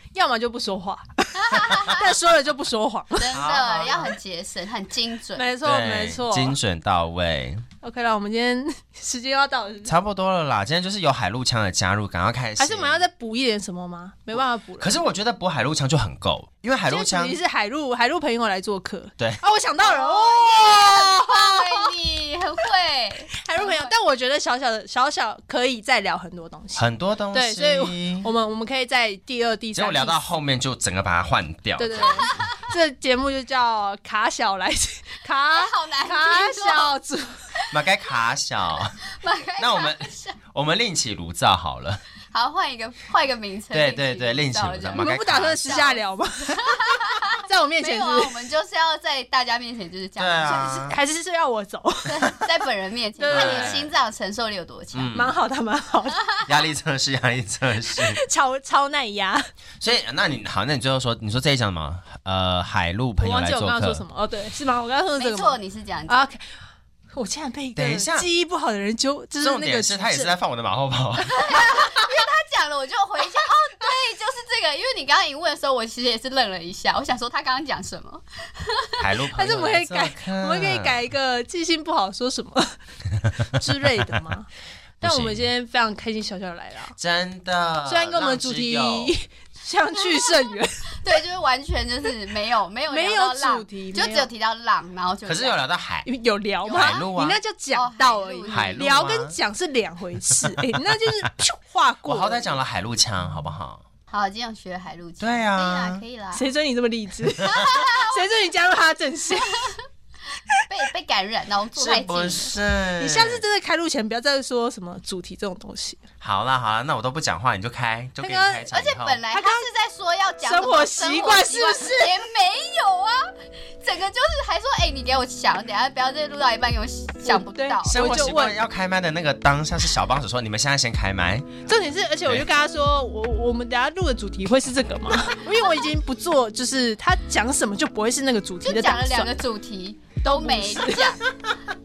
要么就不说话， 但说了就不说谎。真好好好的要很节省，很精准。没错，对没错。精准到位， OK 了，我们今天时间又要到了，是不是差不多了啦。今天就是有海陆腔的加入，赶快开始。还是我们要再补一点什么吗？没办法补了。可是我觉得补海陆腔就很够，因为海陆腔你是海陆海陆朋友来做客。对啊，我想到了哦。哎，你很会，海陆朋友，但我觉得小小的小小可以再聊很多东西。很多东对，西，所以我我们我们可以在第二、第结三果季，聊到后面就整个把它换掉。对对对，这节目就叫卡小来卡哎好难听卡哦。小组，马该卡小， 马开那我们我们另起炉灶好了。好换一个换一个名称。对对对另起炉灶你嘛。们不打算私 下聊吗？在我面没前有是啊，不嗯我们就是要在大家面前就是这对样，啊是，还是是要我走？嗯在本人面前，对看你心脏承受力有多强。嗯蛮好的，蛮好的， 压力测试，压力测试。超超耐压。所以，那你好，那你最后说，你说这一讲什么？呃，海陆朋友我忘来记我做刚刚说什客。么哦，对，是吗？我刚刚说的这没个错，吗你是这样讲。啊？OK，我竟然被一个等一下记忆不好的人揪，就是重那个点是他也是指在放我的马后 炮，他讲了，我就回一下。哦，对，就是这个。因为你刚刚一问的时候，我其实也是愣了一下，我想说他刚刚讲什么。海陆朋但是我友们可来以做改客。，我们可以改一个记性不好说什么之类的吗？但我们今天非常开心，小小来了，真的，虽然跟我们的主题相去甚远， 对，就是完全就是没有没有没有聊到浪主题就没有只有提到浪，然后就可是有聊到海，有聊吗？海陆啊你那叫讲到而已哦，海陆啊聊跟讲是两回事，哎，你那就是咻划过。我好歹，讲了海陆腔，好不好？好，今天有学海陆腔，对啊可以啦，可以啦，谁准你这么励志？谁准你加入他的阵线？被被感染，然后坐太是近了不，是？ 你下次真的开录前不要再说什么主题这种东西，好啦好啦，那我都不讲话，你就开，就给你他刚开场而以后。且本来他是在说要讲生活什么习惯生活是习不也没有啊，整个就是还说，哎，你给我想，等一下不要再录到一半，给我想不到。生活我就习惯问要开麦的那个当下是小帮手说，你们现在先开麦。重点是，而且我就跟他说，我我们等下录的主题会是这个吗？ 因为我已经不做，就是他讲什么就不会是那个主题就的讲打了两算个。主题都没讲，